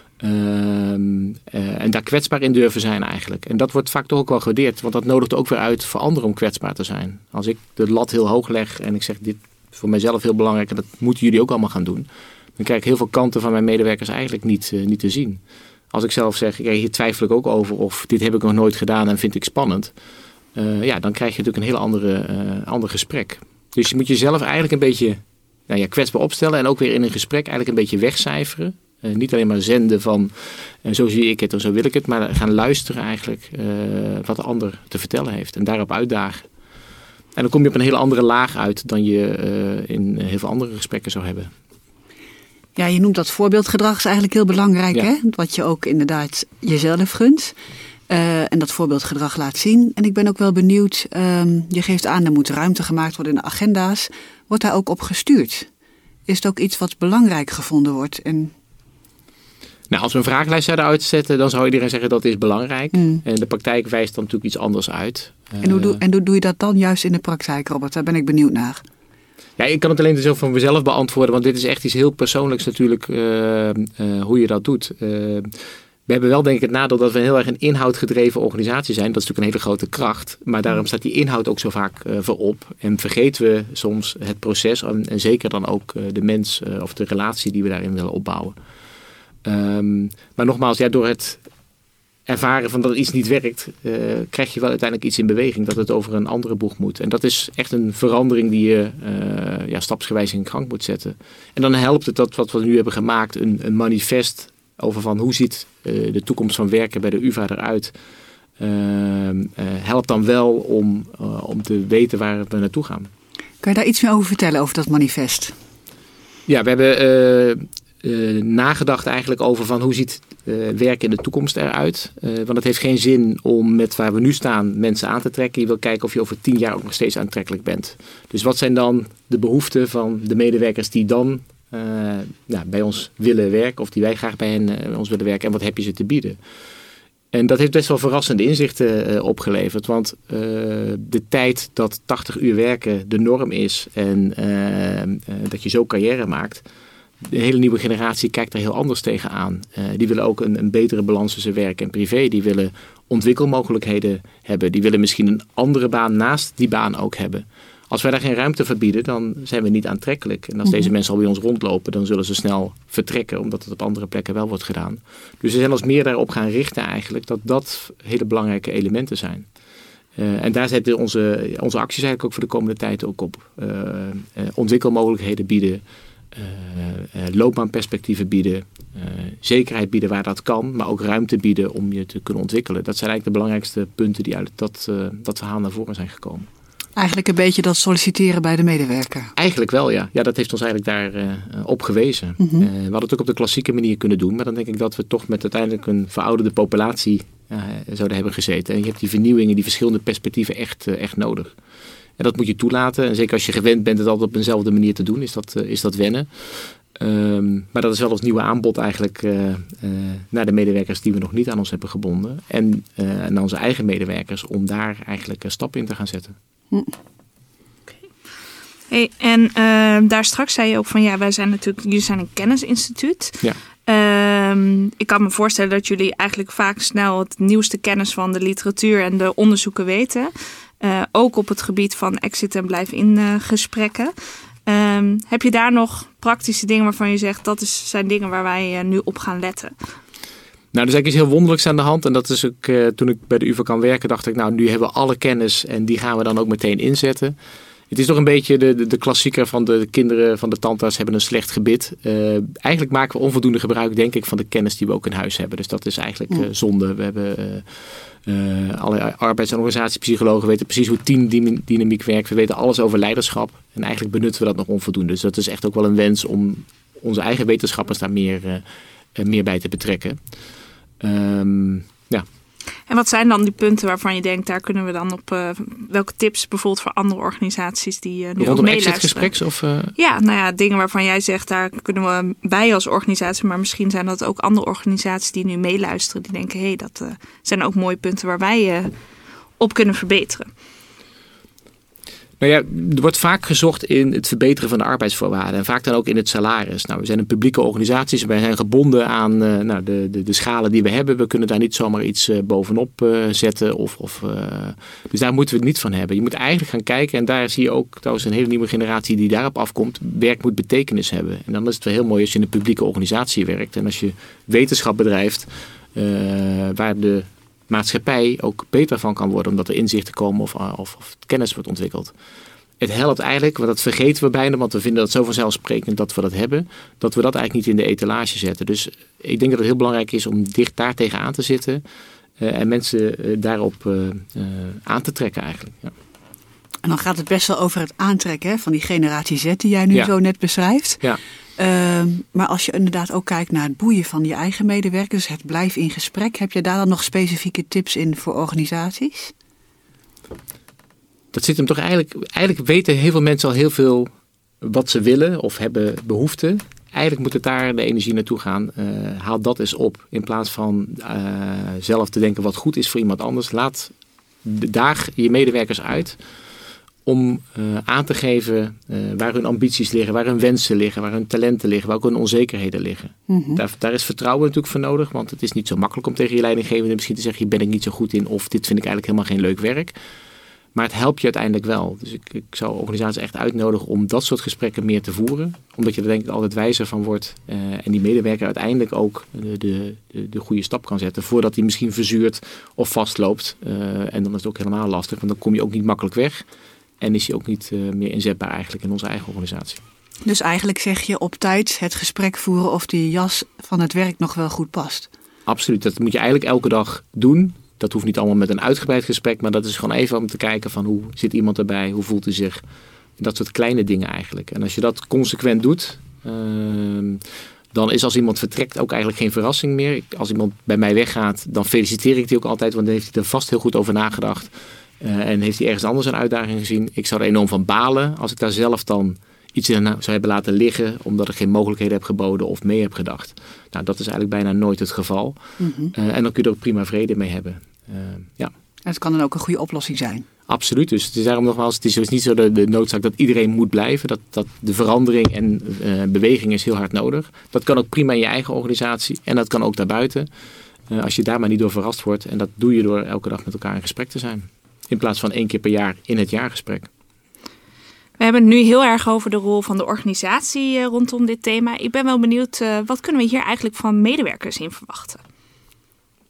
Um, uh, en daar kwetsbaar in durven zijn eigenlijk. En dat wordt vaak toch ook wel gewaardeerd. Want dat nodigt ook weer uit voor anderen om kwetsbaar te zijn. Als ik de lat heel hoog leg en ik zeg dit is voor mijzelf heel belangrijk. En dat moeten jullie ook allemaal gaan doen. Dan krijg ik heel veel kanten van mijn medewerkers eigenlijk niet, uh, niet te zien. Als ik zelf zeg, ja, hier twijfel ik ook over. Of dit heb ik nog nooit gedaan en vind ik spannend. Uh, ja, dan krijg je natuurlijk een heel andere, ander gesprek. Dus je moet jezelf eigenlijk een beetje nou ja, kwetsbaar opstellen en ook weer in een gesprek eigenlijk een beetje wegcijferen. Uh, niet alleen maar zenden van uh, zo zie ik het en zo wil ik het, maar gaan luisteren eigenlijk uh, wat de ander te vertellen heeft en daarop uitdagen. En dan kom je op een hele andere laag uit dan je in heel veel andere gesprekken zou hebben. Ja, je noemt dat voorbeeldgedrag is eigenlijk heel belangrijk, hè? Wat je ook inderdaad jezelf gunt. En dat voorbeeldgedrag laat zien. En ik ben ook wel benieuwd, um, je geeft aan, er moet ruimte gemaakt worden in de agenda's. Wordt daar ook op gestuurd? Is het ook iets wat belangrijk gevonden wordt? En... Nou, als we een vragenlijst zouden uitzetten, dan zou iedereen zeggen dat is belangrijk. Mm. En de praktijk wijst dan natuurlijk iets anders uit. En hoe, doe, en hoe doe je dat dan juist in de praktijk, Robert? Daar ben ik benieuwd naar. Ja, ik kan het alleen zo van mezelf beantwoorden, want dit is echt iets heel persoonlijks natuurlijk, uh, uh, hoe je dat doet. Uh, we hebben wel denk ik het nadeel dat we heel erg een inhoudgedreven organisatie zijn. Dat is natuurlijk een hele grote kracht. Maar daarom staat die inhoud ook zo vaak voorop. En vergeten we soms het proces en, en zeker dan ook de mens of de relatie die we daarin willen opbouwen. Um, maar nogmaals, ja, door het ervaren van dat iets niet werkt, uh, krijg je wel uiteindelijk iets in beweging dat het over een andere boeg moet. En dat is echt een verandering die je uh, ja, stapsgewijs in gang moet zetten. En dan helpt het dat wat we nu hebben gemaakt, een, een manifest over van hoe ziet uh, de toekomst van werken bij de UvA eruit. helpt dan wel om, om te weten waar we naartoe gaan. Kan je daar iets meer over vertellen, over dat manifest? Ja, we hebben uh, nagedacht eigenlijk over van hoe ziet uh, werken in de toekomst eruit. Uh, want het heeft geen zin om met waar we nu staan mensen aan te trekken. Je wil kijken of je over tien jaar ook nog steeds aantrekkelijk bent. Dus wat zijn dan de behoeften van de medewerkers die dan nou, bij ons willen werken of die wij graag bij hen ons willen werken en wat heb je ze te bieden? En dat heeft best wel verrassende inzichten opgeleverd. Want de tijd dat 80 uur werken de norm is en dat je zo carrière maakt, de hele nieuwe generatie kijkt er heel anders tegenaan. Uh, die willen ook een, een, betere balans tussen werk en privé. Die willen ontwikkelmogelijkheden hebben. Die willen misschien een andere baan naast die baan ook hebben. Als wij daar geen ruimte voor bieden, dan zijn we niet aantrekkelijk. En als deze mhm. mensen al bij ons rondlopen, dan zullen ze snel vertrekken, omdat het op andere plekken wel wordt gedaan. Dus we zijn ons meer daarop gaan richten eigenlijk, dat dat hele belangrijke elementen zijn. Uh, en daar zetten onze, onze acties eigenlijk ook voor de komende tijd ook op. Uh, ontwikkelmogelijkheden bieden, loopbaanperspectieven bieden, uh, zekerheid bieden waar dat kan, maar ook ruimte bieden om je te kunnen ontwikkelen. Dat zijn eigenlijk de belangrijkste punten die uit dat, dat verhaal naar voren zijn gekomen. Eigenlijk een beetje dat solliciteren bij de medewerker. Eigenlijk wel, ja. Ja, dat heeft ons eigenlijk daar uh, op gewezen. Mm -hmm. uh, we hadden het ook op de klassieke manier kunnen doen, maar dan denk ik dat we toch met uiteindelijk een verouderde populatie uh, zouden hebben gezeten. En je hebt die vernieuwingen, die verschillende perspectieven echt, echt nodig. En dat moet je toelaten. En zeker als je gewend bent het altijd op eenzelfde manier te doen, is dat, is dat wennen. Um, maar dat is wel ons nieuwe aanbod eigenlijk uh, uh, naar de medewerkers die we nog niet aan ons hebben gebonden. En uh, naar onze eigen medewerkers om daar eigenlijk stappen in te gaan zetten. Hm. Hey, en daar straks zei je ook van ja, wij zijn natuurlijk, jullie zijn een kennisinstituut. Ja. Um, ik kan me voorstellen dat jullie eigenlijk vaak snel het nieuwste kennis van de literatuur en de onderzoeken weten. Ook op het gebied van exit en blijf in gesprekken. Um, heb je daar nog praktische dingen waarvan je zegt dat is, zijn dingen waar wij uh, nu op gaan letten? Nou, er is eigenlijk iets heel wonderlijks aan de hand. En dat is ook toen ik bij de UvA kan werken, dacht ik, nou, nu hebben we alle kennis en die gaan we dan ook meteen inzetten. Het is toch een beetje de, de, de klassieker van de, de, kinderen van de tandarts hebben een slecht gebit. Uh, eigenlijk maken we onvoldoende gebruik, denk ik, van de kennis die we ook in huis hebben. Dus dat is eigenlijk uh, zonde. We hebben uh, alle arbeids- en organisatiepsychologen weten precies hoe teamdynamiek werkt. We weten alles over leiderschap. En eigenlijk benutten we dat nog onvoldoende. Dus dat is echt ook wel een wens om onze eigen wetenschappers daar meer, uh, meer bij te betrekken. Um, ja. En wat zijn dan die punten waarvan je denkt, daar kunnen we dan op, uh, welke tips bijvoorbeeld voor andere organisaties die uh, nu Rondom exitgespreks of? Uh... Ja, nou ja, dingen waarvan jij zegt, daar kunnen we bij als organisatie, maar misschien zijn dat ook andere organisaties die nu meeluisteren, die denken, hé, hey, dat zijn ook mooie punten waar wij op kunnen verbeteren. Nou ja, er wordt vaak gezocht in het verbeteren van de arbeidsvoorwaarden. En vaak dan ook in het salaris. Nou, we zijn een publieke organisatie. Wij zijn gebonden aan uh, nou, de, de, de, schalen die we hebben. We kunnen daar niet zomaar iets uh, bovenop uh, zetten. Of, of, dus daar moeten we het niet van hebben. Je moet eigenlijk gaan kijken. En daar zie je ook trouwens een hele nieuwe generatie die daarop afkomt. Werk moet betekenis hebben. En dan is het wel heel mooi als je in een publieke organisatie werkt. En als je wetenschap bedrijft. waar de maatschappij ook beter van kan worden omdat er inzichten komen of, of, of kennis wordt ontwikkeld. het helpt eigenlijk, want dat vergeten we bijna, want we vinden dat zo vanzelfsprekend dat we dat hebben, dat we dat eigenlijk niet in de etalage zetten. Dus ik denk dat het heel belangrijk is om dicht daar tegenaan te zitten uh, en mensen uh, daarop uh, aan te trekken eigenlijk. Ja. En dan gaat het best wel over het aantrekken hè, van die generatie Z die jij nu Ja. zo net beschrijft. Ja. Ehm, maar als je inderdaad ook kijkt naar het boeien van je eigen medewerkers, het blijven in gesprek, heb je daar dan nog specifieke tips in voor organisaties? dat zit hem toch eigenlijk. Eigenlijk weten heel veel mensen al heel veel wat ze willen of hebben behoefte. Eigenlijk moet het daar de energie naartoe gaan. Uh, haal dat eens op. In plaats van uh, zelf te denken wat goed is voor iemand anders. Laat daag je medewerkers uit om uh, aan te geven waar hun ambities liggen, waar hun wensen liggen, waar hun talenten liggen, waar ook hun onzekerheden liggen. Mhm. Daar, daar, is vertrouwen natuurlijk voor nodig, want het is niet zo makkelijk om tegen je leidinggevende misschien te zeggen: hier ben ik niet zo goed in of dit vind ik eigenlijk helemaal geen leuk werk. Maar het helpt je uiteindelijk wel. Dus ik, ik zou organisaties echt uitnodigen om dat soort gesprekken meer te voeren. Omdat je er denk ik altijd wijzer van wordt. Uh, en die medewerker uiteindelijk ook de, de, de, de, goede stap kan zetten. Voordat hij misschien verzuurt of vastloopt. En dan is het ook helemaal lastig. Want dan kom je ook niet makkelijk weg. En is hij ook niet uh, meer inzetbaar eigenlijk in onze eigen organisatie. Dus eigenlijk zeg je op tijd het gesprek voeren of die jas van het werk nog wel goed past. Absoluut. Dat moet je eigenlijk elke dag doen. Dat hoeft niet allemaal met een uitgebreid gesprek, maar dat is gewoon even om te kijken van hoe zit iemand erbij, hoe voelt hij zich. Dat soort kleine dingen eigenlijk. En als je dat consequent doet, uh, dan is als iemand vertrekt ook eigenlijk geen verrassing meer. Als iemand bij mij weggaat, dan feliciteer ik die ook altijd, want dan heeft hij er vast heel goed over nagedacht. Uh, en heeft hij ergens anders een uitdaging gezien. Ik zou er enorm van balen als ik daar zelf dan iets in zou hebben laten liggen omdat ik geen mogelijkheden heb geboden of mee heb gedacht. Nou, dat is eigenlijk bijna nooit het geval. Mm -hmm. uh, en dan kun je er ook prima vrede mee hebben. Uh, ja. En het kan dan ook een goede oplossing zijn. Absoluut. Dus het is daarom nogmaals, het is dus niet zo de, de noodzaak dat iedereen moet blijven. Dat, dat de verandering en uh, beweging is heel hard nodig. Dat kan ook prima in je eigen organisatie en dat kan ook daarbuiten. Als je daar maar niet door verrast wordt. En dat doe je door elke dag met elkaar in gesprek te zijn. In plaats van één keer per jaar in het jaargesprek. We hebben het nu heel erg over de rol van de organisatie uh, rondom dit thema. Ik ben wel benieuwd, uh, wat kunnen we hier eigenlijk van medewerkers in verwachten?